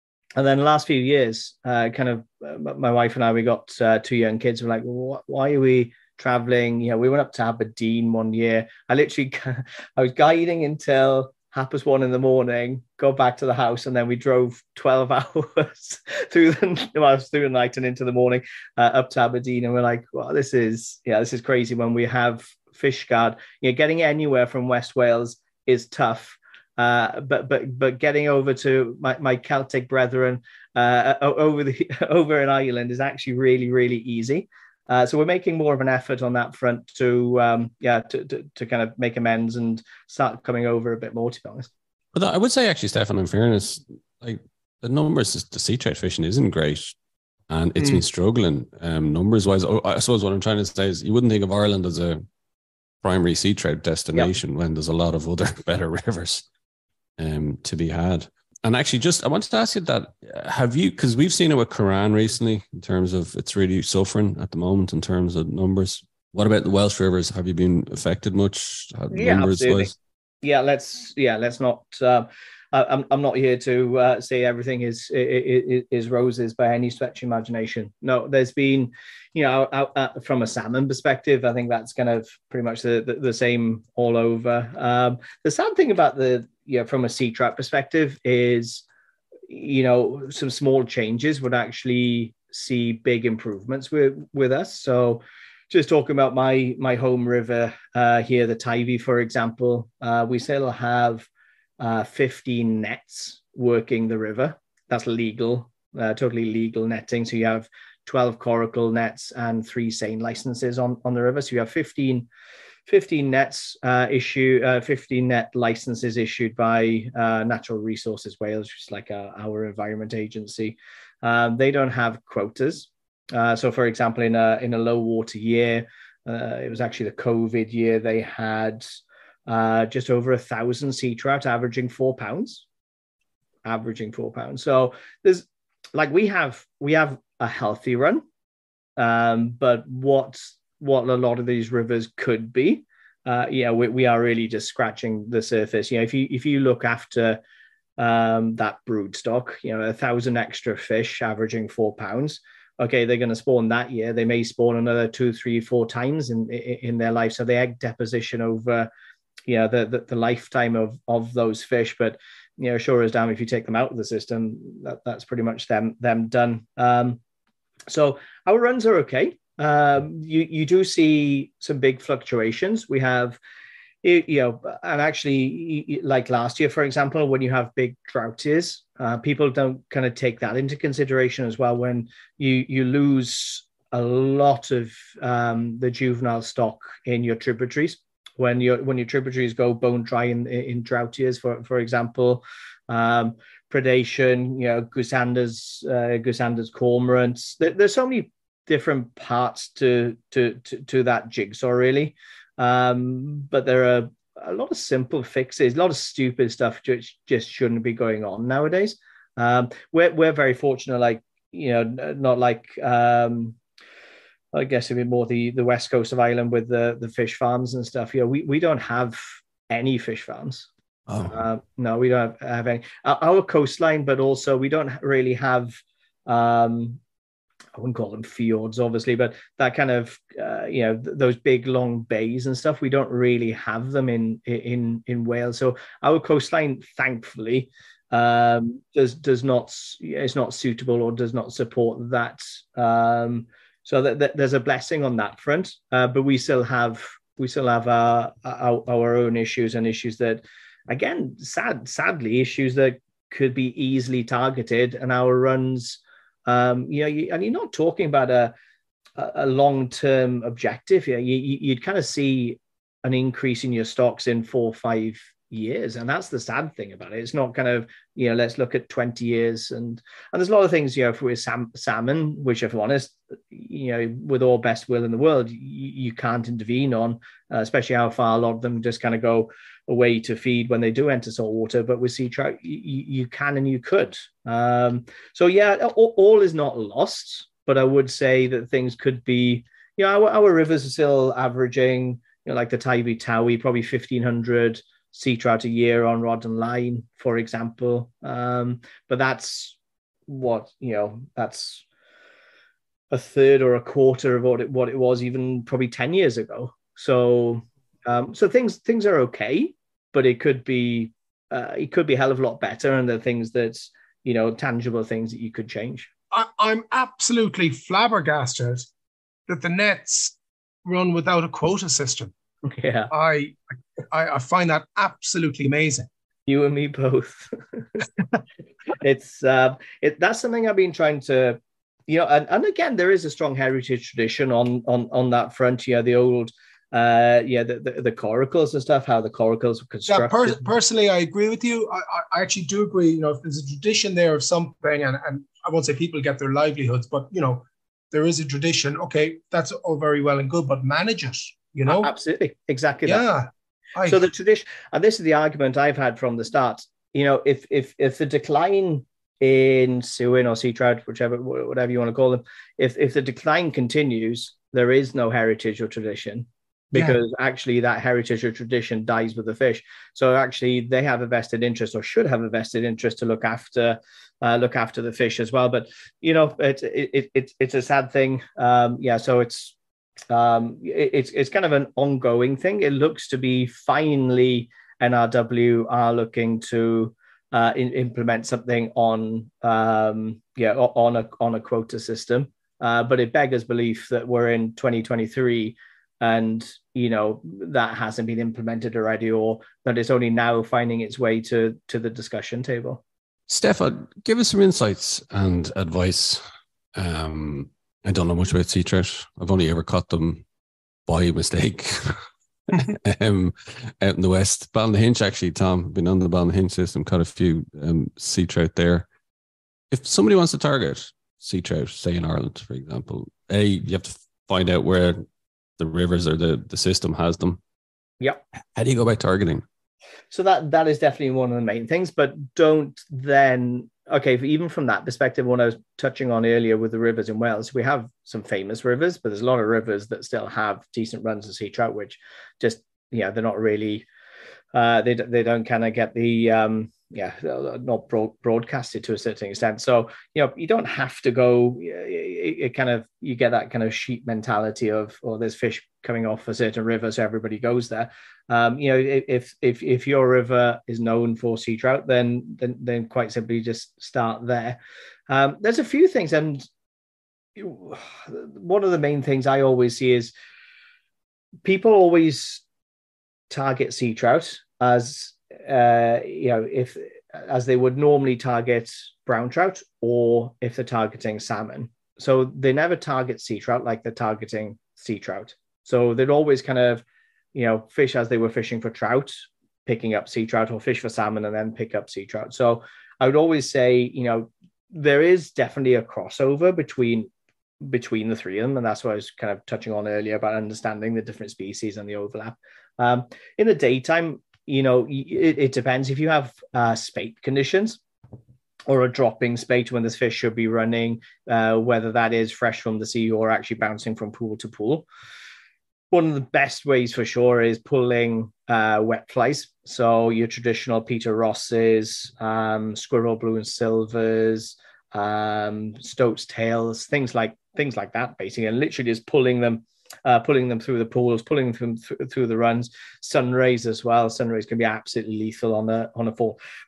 and then the last few years, uh, kind of uh, my wife and I, we got uh, two young kids. We're like, why are we traveling? You know, we went up to Aberdeen one year. I literally, I was guiding until half past one in the morning, go back to the house, and then we drove 12 hours through the well, through the night and into the morning uh, up to Aberdeen. And we're like, well, this is yeah, this is crazy when we have Fishguard. You know, getting anywhere from West Wales is tough. Uh, but but but getting over to my, my Celtic brethren uh, over the over in Ireland is actually really really easy. Uh, so we're making more of an effort on that front to um, yeah to, to, to kind of make amends and start coming over a bit more. To be honest, but I would say actually, Steffan, in fairness, like the numbers, the sea trout fishing isn't great. And it's mm. been struggling um, numbers wise. Oh, I suppose what I'm trying to say is you wouldn't think of Ireland as a primary sea trout destination yep. when there's a lot of other better rivers um, to be had. And actually, just I wanted to ask you that: Have you? Because we've seen it with Caragh recently, in terms of it's really suffering at the moment in terms of numbers. What about the Welsh rivers? Have you been affected much? Yeah, absolutely. Wise? Yeah, let's yeah, let's not. Uh, I'm, I'm not here to uh, say everything is, is, is roses by any stretch of imagination. No, there's been, you know, out, out, from a salmon perspective, I think that's kind of pretty much the, the, the same all over. Um, the sad thing about the, you know, from a sea trout perspective is, you know, some small changes would actually see big improvements with with us. So just talking about my my home river uh, here, the Teifi, for example, uh, we still have uh, 15 nets working the river. That's legal, uh, totally legal netting. So you have 12 coracle nets and three seine licenses on, on the river. So you have 15, 15 nets uh, issue, uh, 15 net licenses issued by uh, Natural Resources Wales, which is like a, our environment agency. Um, they don't have quotas. Uh, so, for example, in a in a low water year, uh, it was actually the COVID year. They had uh, just over a thousand sea trout, averaging four pounds, averaging four pounds. So there's like we have we have a healthy run, um, but what what a lot of these rivers could be, uh, yeah, we, we are really just scratching the surface. You know, if you if you look after um, that brood stock, you know, a thousand extra fish averaging four pounds okay, they're going to spawn that year. They may spawn another two, three, four times in in their life. So the egg deposition over, you know, the, the, the lifetime of of those fish. But you know, sure as damn, if you take them out of the system, that, that's pretty much them them done. Um, so our runs are okay. Um, you you do see some big fluctuations. We have you, know, and actually, like last year, for example, when you have big drought years, uh, people don't kind of take that into consideration as well. When you you lose a lot of um, the juvenile stock in your tributaries, when your when your tributaries go bone dry in in drought years, for for example, um, predation, you know, goosanders, uh, cormorants. There, there's so many different parts to to to, to that jigsaw, really. Um, but there are a lot of simple fixes, a lot of stupid stuff which just shouldn't be going on nowadays. Um, we're we're very fortunate, like you know, not like um, I guess a bit more the the west coast of Ireland with the the fish farms and stuff. You know, we we don't have any fish farms. Oh. Uh, no, we don't have, have any. Our coastline, but also we don't really have um, I wouldn't call them fjords, obviously, but that kind of uh, you know th- those big long bays and stuff. We don't really have them in in in Wales. So our coastline, thankfully, um, does does not is not suitable or does not support that. Um, so that, there's a blessing on that front, uh, but we still have we still have our, our, our own issues and issues that, again, sad sadly, issues that could be easily targeted, and our runs um, you know, you, and you're not talking about a a long term objective here. You, you'd kind of see an increase in your stocks in four or five years and that's the sad thing about it it's not kind of you know let's look at 20 years and and there's a lot of things you know for sam, salmon which if i'm honest you know with all best will in the world you, you can't intervene on uh, especially how far a lot of them just kind of go away to feed when they do enter salt water. But with sea trout, you, you can and you could. Um, so yeah, all, all, is not lost. But I would say that things could be. You know, our, our rivers are still averaging, you know, like the Teifi Towy, probably fifteen hundred sea trout a year on rod and line, for example. Um, but that's what you know. That's a third or a quarter of what it what it was even probably ten years ago. So um, so things things are okay, but it could be uh, it could be a hell of a lot better, and the things that you know tangible things that you could change. I, I'm absolutely flabbergasted that the Nets run without a quota system. Yeah, I I, I find that absolutely amazing. You and me both. it's uh, it that's something I've been trying to, you know, and, and again there is a strong heritage tradition on on on that front. Yeah, the old uh, yeah, the, the, the coracles and stuff, how the coracles were constructed. Yeah, per- personally, I agree with you. I, I actually do agree. You know, if there's a tradition there of something, and, and I won't say people get their livelihoods, but you know, there is a tradition. Okay, that's all very well and good, but manage it. You know, absolutely, exactly. Yeah. I, so the tradition, and this is the argument I've had from the start. You know, if if if the decline in sewin or sea trout, whichever whatever you want to call them, if if the decline continues, there is no heritage or tradition because yeah. actually that heritage or tradition dies with the fish. So actually, they have a vested interest or should have a vested interest to look after uh, look after the fish as well. But you know, it's it, it, it's a sad thing. Um, yeah, so it's um, it, it's it's kind of an ongoing thing. It looks to be finally NRW are looking to uh, in, implement something on um, yeah on a on a quota system. Uh, but it beggars belief that we're in 2023 and you know that hasn't been implemented already or that it's only now finding its way to to the discussion table. Steffan give us some insights and advice. Um i don't know much about sea trout. I've only ever caught them by mistake. Um, out in the west. Ballynahinch actually tom been on the Ballynahinch system caught a few um, sea trout there. If somebody wants to target sea trout say in ireland for example a you have to find out where the rivers or the the system has them. Yep. How do you go about targeting? So that that is definitely one of the main things, but don't then okay, even from that perspective, what I was touching on earlier with the rivers in Wales, we have some famous rivers, but there's a lot of rivers that still have decent runs of sea trout, which just yeah, they're not really uh, they they don't kind of get the um, yeah not broad, broadcasted to a certain extent. So you know you don't have to go. It, it, kind of you get that kind of sheep mentality of oh there's fish coming off a certain river, so everybody goes there. Um, you know if if if your river is known for sea trout, then then then quite simply just start there. Um, there's a few things, and one of the main things I always see is people always target sea trout as uh, you know if as they would normally target brown trout or if they're targeting salmon. So they never target sea trout like they're targeting sea trout. So they'd always kind of, you know, fish as they were fishing for trout, picking up sea trout, or fish for salmon and then pick up sea trout. So I would always say, you know, there is definitely a crossover between between the three of them, and that's what I was kind of touching on earlier about understanding the different species and the overlap. Um, in the daytime, you know, it, it depends. If you have uh, spate conditions or a dropping spate when this fish should be running, uh, whether that is fresh from the sea or actually bouncing from pool to pool. One of the best ways for sure is pulling uh, wet flies. So your traditional Peter Rosses, um, squirrel blue and silvers, um, stoat's tails, things like things like that, basically, and literally just pulling them uh, pulling them through the pools, pulling them through, through the runs. Sun rays as well. Sun rays can be absolutely lethal on a on a fall.